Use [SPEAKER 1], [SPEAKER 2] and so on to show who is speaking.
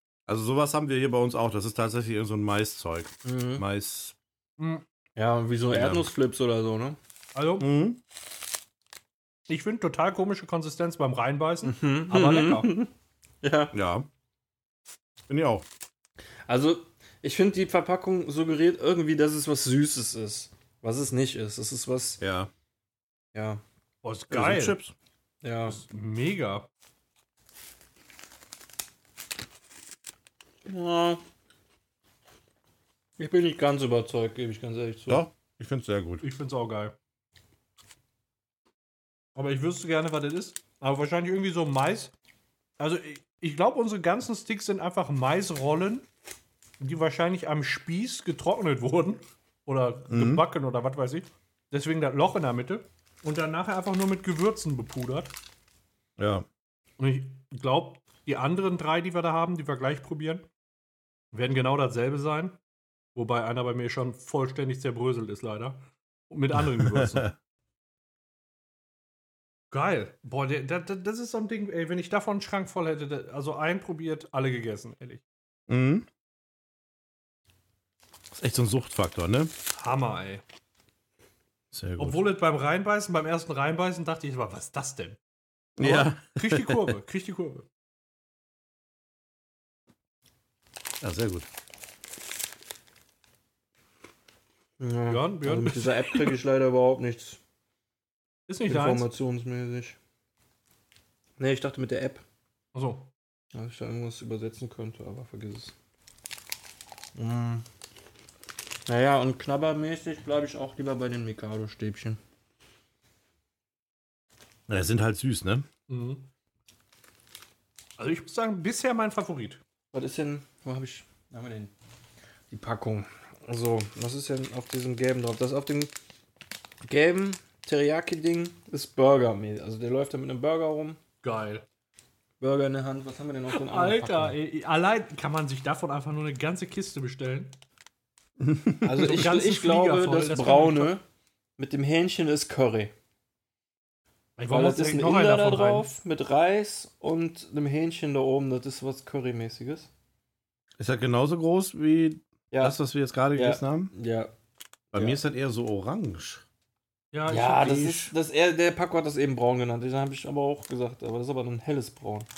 [SPEAKER 1] Also sowas haben wir hier bei uns auch. Das ist tatsächlich irgend so ein Maiszeug.
[SPEAKER 2] Mhm.
[SPEAKER 1] Mais.
[SPEAKER 3] Mm.
[SPEAKER 2] Ja, wie so
[SPEAKER 1] Ja.
[SPEAKER 2] Erdnussflips oder so, ne?
[SPEAKER 3] Also,
[SPEAKER 1] Mhm.
[SPEAKER 3] ich finde total komische Konsistenz beim Reinbeißen.
[SPEAKER 2] Mhm.
[SPEAKER 3] Aber lecker.
[SPEAKER 2] Ja.
[SPEAKER 1] Ja. Bin ich auch.
[SPEAKER 2] Also, ich finde, die Verpackung suggeriert irgendwie, dass es was Süßes ist. Was es nicht ist. Es ist was.
[SPEAKER 1] Ja.
[SPEAKER 2] Ja.
[SPEAKER 3] Boah, ist
[SPEAKER 1] Ja,
[SPEAKER 3] geil.
[SPEAKER 1] so Chips.
[SPEAKER 2] Ja.
[SPEAKER 3] Mega.
[SPEAKER 2] ja. Ich bin nicht ganz überzeugt, gebe ich ganz ehrlich zu.
[SPEAKER 1] Doch, ich finde es sehr gut.
[SPEAKER 3] Ich find's auch geil. Aber ich wüsste gerne, was das ist. Aber wahrscheinlich irgendwie so Mais. Also ich, ich glaube, unsere ganzen Sticks sind einfach Maisrollen, die wahrscheinlich am Spieß getrocknet wurden. Oder gebacken oder was weiß ich. Deswegen das Loch in der Mitte. Und dann nachher einfach nur mit Gewürzen bepudert.
[SPEAKER 1] Ja.
[SPEAKER 3] Und ich glaube, die anderen drei, die wir da haben, die wir gleich probieren, werden genau dasselbe sein. Wobei einer bei mir schon vollständig zerbröselt ist, leider. Und mit anderen Gewürzen. Geil. Boah, der, der, das ist so ein Ding, ey, wenn ich davon einen Schrank voll hätte, der, also einen probiert, alle gegessen, ehrlich.
[SPEAKER 1] Mhm. Das ist echt so ein Suchtfaktor, ne?
[SPEAKER 3] Hammer, ey.
[SPEAKER 1] Sehr gut.
[SPEAKER 3] Obwohl es beim Reinbeißen, beim ersten Reinbeißen dachte ich, immer, was ist das denn? Aber
[SPEAKER 1] ja.
[SPEAKER 3] Krieg die Kurve, krieg die Kurve.
[SPEAKER 1] ja, sehr gut.
[SPEAKER 2] Ja.
[SPEAKER 3] Björn, Björn?
[SPEAKER 2] Also mit dieser App kriege ich leider überhaupt nichts
[SPEAKER 3] Ist nicht
[SPEAKER 2] informationsmäßig. Nee, ich dachte mit der App,
[SPEAKER 3] Achso.
[SPEAKER 2] dass ich da irgendwas übersetzen könnte, aber vergiss es. Mm. Naja, und knabbermäßig bleibe ich auch lieber bei den Mikado-Stäbchen.
[SPEAKER 1] Ja, sind halt süß, ne?
[SPEAKER 3] Mhm. Also ich muss sagen, bisher mein Favorit.
[SPEAKER 2] Was ist denn, wo habe ich, wo haben wir den? Die Packung. So, was ist denn auf diesem gelben drauf? Das auf dem gelben Teriyaki-Ding ist Burger. Also der läuft da mit einem Burger rum.
[SPEAKER 3] Geil.
[SPEAKER 2] Burger in der Hand. Was haben wir denn auf den anderen
[SPEAKER 3] Alter, ey, allein kann man sich davon einfach nur eine ganze Kiste bestellen.
[SPEAKER 2] Also
[SPEAKER 3] so
[SPEAKER 2] ich, ich glaube,
[SPEAKER 3] voll,
[SPEAKER 2] das,
[SPEAKER 3] das
[SPEAKER 2] Braune mit dem Hähnchen ist Curry.
[SPEAKER 3] Ich
[SPEAKER 2] Weil das ist ein Inder da
[SPEAKER 3] davon rein.
[SPEAKER 2] drauf mit Reis und einem Hähnchen da oben. Das ist was Currymäßiges.
[SPEAKER 1] Ist das genauso groß wie
[SPEAKER 2] Ja,
[SPEAKER 1] das, was wir jetzt gerade
[SPEAKER 2] Ja.
[SPEAKER 1] gegessen haben?
[SPEAKER 2] ja.
[SPEAKER 1] Bei
[SPEAKER 2] Ja.
[SPEAKER 1] mir ist das eher so orange.
[SPEAKER 3] Ja, ich
[SPEAKER 2] Ja, das ist, das er, der Paco hat das eben braun genannt. Das habe ich aber auch gesagt. Aber das ist aber ein helles Braun.